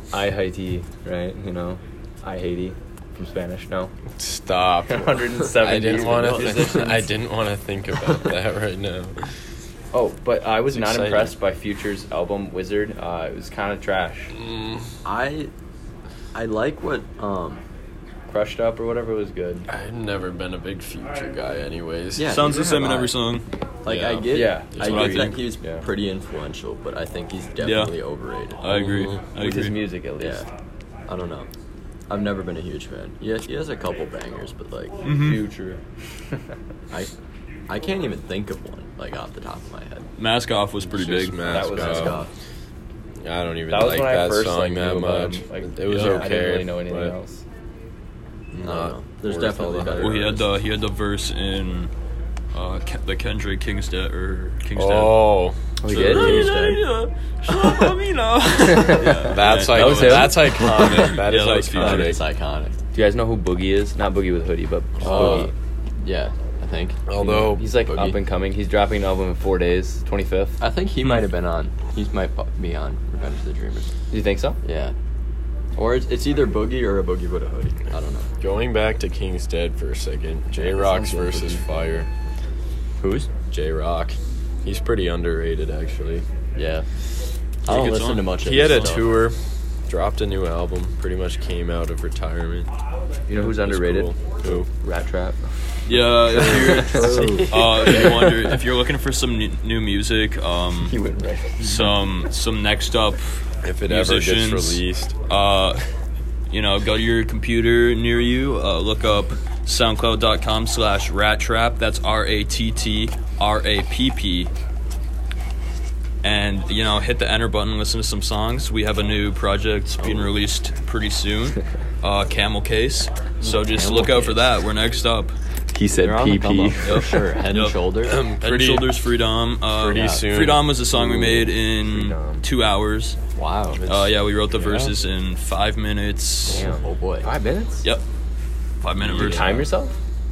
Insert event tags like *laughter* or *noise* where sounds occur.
I Haiti, right? You know, I Haiti from Spanish. No. *laughs* Stop. 170 I didn't want to. musicians. I didn't want to think about that right *laughs* now. Oh, but I was It's not exciting. impressed by Future's album Wizard. Uh, it was kind of trash, Mm, I, I like what, um, crushed up or whatever was good. I've never been a big future guy, anyways. Yeah. Sounds the he's same in alive. every song. like, Yeah. I get, Yeah, I that's what I get that think. he's Yeah. pretty influential, but I think he's definitely overrated. I agree. I With his agree. music, at least. yeah. I don't know. I've never been a huge fan. Yes, he has a couple bangers, but, like, Mm-hmm. Mm-hmm. Future. *laughs* I, I can't even think of one, like, off the top of my head. Mask off was pretty Just big. mask That was off. his Scott. I don't even that was like when I that first song like, that knew about much. him. Like, it was yeah, okay. I didn't really know anything but else. don't not know. There's worth all definitely the better hype. Well, he had the he had the verse in uh, Ke- the Kendrick er, King's Dead or King's Oh, Oh, Dead. he did? He was dead? *laughs* Yeah, that's yeah, like That was him? that's *laughs* iconic. that Yeah, is that was That Future. iconic. is Uh, iconic. Do you guys know who Boogie is? Not Boogie with hoodie, but just Uh, Boogie. yeah, I think. Although He's like Boogie. up and coming. He's dropping an album in four days, 25th. I think he might have been on. He might be on Revenge of the Dreamers. Do you think so? Yeah. Or it's, it's either Boogie or a Boogie with a hoodie. I don't know. going back to King's Dead for a second, J Rock's sounds versus good. Fire. Who's? J Rock, he's pretty underrated actually. Yeah. I don't good listen song. to much of He had a his stuff. tour, dropped a new album, pretty much came out of retirement. You know who's That's underrated? cool. Who? Rat Trap. Yeah, if you're, uh, if you wonder if you're looking for some new, new music, um, He went right. some some next up, If it Musicians. ever gets released, uh, you know, go to your computer near you, uh, look up soundcloud.com slash rat trap. That's R A T T R A P P. and you know hit the enter button listen to some songs we have a new project being released pretty soon uh, camel case so just Camel look out for Case. that we're next up He said They're on the come *laughs* PP. up *laughs* for Oh, sure. Head and Yep. Um, shoulder. Head Pretty- and shoulders freedom uh, pretty yeah. soon. freedom was a song we made in Freedom. two hours Wow. uh, yeah we wrote the Yeah. verses in five minutes Damn. Oh boy. Five minutes? yep five minute Did you verse time yourself?